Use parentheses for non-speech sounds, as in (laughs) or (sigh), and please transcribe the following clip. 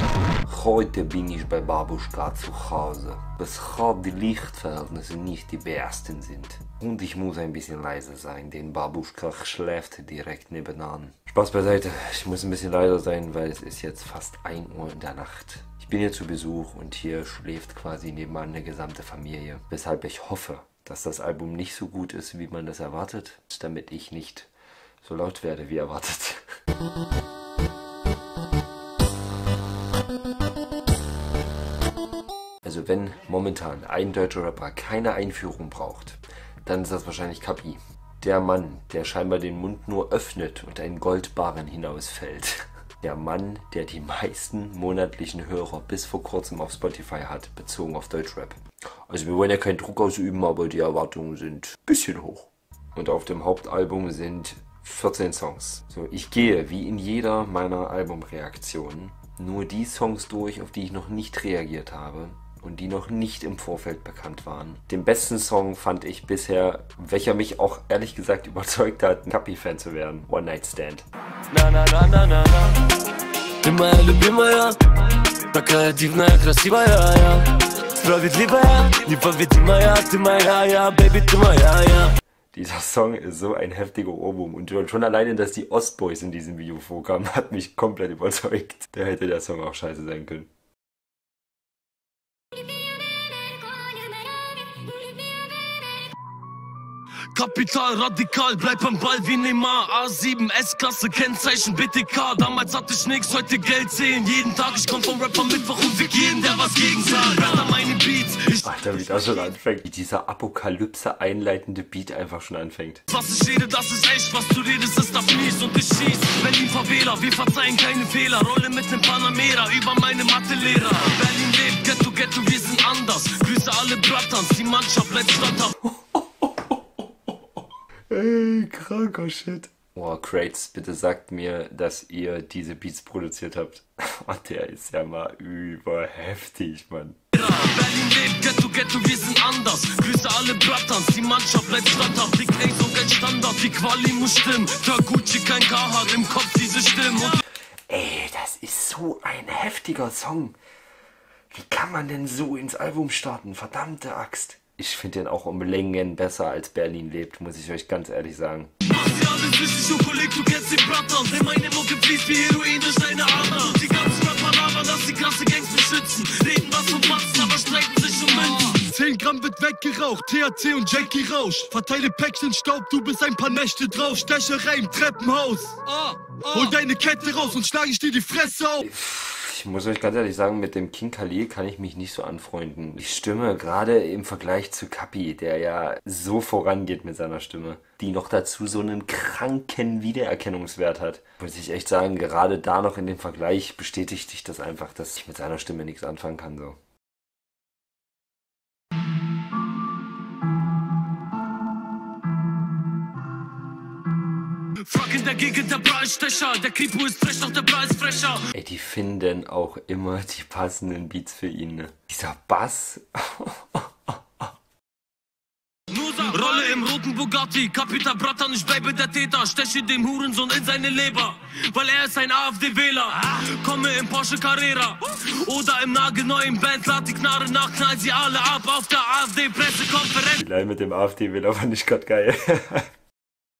Heute bin ich bei Babuschka zu Hause, weshalb die Lichtverhältnisse nicht die besten sind. Und ich muss ein bisschen leiser sein, denn Babuschka schläft direkt nebenan. Spaß beiseite, ich muss ein bisschen leiser sein, weil es ist jetzt fast 1 Uhr in der Nacht. Ich bin hier zu Besuch und hier schläft quasi nebenan eine gesamte Familie, weshalb ich hoffe, dass das Album nicht so gut ist, wie man das erwartet, damit ich nicht so laut werde wie erwartet. (laughs) wenn momentan ein deutscher Rapper keine Einführung braucht, dann ist das wahrscheinlich Kapi. Der Mann, der scheinbar den Mund nur öffnet und einen Goldbarren hinausfällt. Der Mann, der die meisten monatlichen Hörer bis vor kurzem auf Spotify hat, bezogen auf Deutschrap. Also wir wollen ja keinen Druck ausüben, aber die Erwartungen sind ein bisschen hoch. Und auf dem Hauptalbum sind 14 Songs. So, ich gehe wie in jeder meiner Albumreaktionen nur die Songs durch, auf die ich noch nicht reagiert habe und die noch nicht im Vorfeld bekannt waren. Den besten Song fand ich bisher, welcher mich auch ehrlich gesagt (laughs) überzeugt hat, ein Happy-Fan zu werden, One Night Stand. Na, na, na, na, na, Ты моя любимая, такая дивная, красивая я. Справедливая, непобедимая, ты моя я, baby, ты моя я. Dieser Song ist so ein heftiger Ohrwurm und schon alleine, dass die Ostboys in diesem Video vorkamen, (laughs) hat mich komplett überzeugt. Da hätte der Song auch scheiße sein können. Kapital, radikal, bleib am Ball wie Neymar. A7, S-Klasse, Kennzeichen, BTK Damals hatte ich nix, heute Geld zählen Jeden Tag, ich komm vom Rapper Mittwoch und wir gehen, der was gegen sagt. Brother, meine Beats, ich Alter, wie das schon anfängt. Wie dieser Apokalypse einleitende Beat einfach schon anfängt. Was ich rede, das ist echt, was du redest, ist das mies und ich schieß. Berlin Favela, wir verzeihen keine Fehler. Rolle mit nem Panamera über meine Mathelehrer. Berlin lebt, Ghetto, Ghetto, wir sind anders. Grüße alle Brattans, die Mannschaft bleibt standhaft (laughs) Ey, kranker Shit. Boah, Crates, bitte sagt mir, dass ihr diese Beats produziert habt. (laughs) Und der ist ja mal überheftig, Mann. Berlin lebt, Ghetto, Ghetto, wir sind anders Grüße alle Brattans, die Mannschaft bleibt standhaft Liegt eng, so kein Standard, die Quali muss stimmen Taguchi, kein K im Kopf diese Stimmen Und Ey, das ist so ein heftiger Song. Wie kann man denn so ins Album starten? Verdammte Axt. Ich finde den auch um Längen besser als Berlin lebt, muss ich euch ganz ehrlich sagen. um 10 Gramm wird weggeraucht, THC und Jackie Rausch. Verteile Päckchen Staub, du bist ein paar Nächte drauf. Stecherei im Treppenhaus. Hol deine Kette raus und schlag ich dir die Fresse auf. Ich muss euch ganz ehrlich sagen, mit dem King Khalil kann ich mich nicht so anfreunden. Die Stimme, gerade im Vergleich zu Kapi, der ja so vorangeht mit seiner Stimme, die noch dazu so einen kranken Wiedererkennungswert hat, muss ich echt sagen, gerade da noch in dem Vergleich bestätigt sich das einfach, dass ich mit seiner Stimme nichts anfangen kann. So. Fuck in der Gegend, der Bra ist Stecher Der Kripo ist frech, doch der frecher Ey, die finden auch immer die passenden Beats für ihn. Ne? Dieser Bass. (laughs) Rolle im roten Bugatti Kapita Bratan, ich bleibe der Täter Steche dem Hurensohn in seine Leber Weil er ist ein AfD-Wähler Komme im Porsche Carrera Oder im nagelneuen Band Lad die Knarre nach, knall sie alle ab Auf der AfD-Pressekonferenz Die Line mit dem AfD-Wähler fand ich grad geil. (laughs)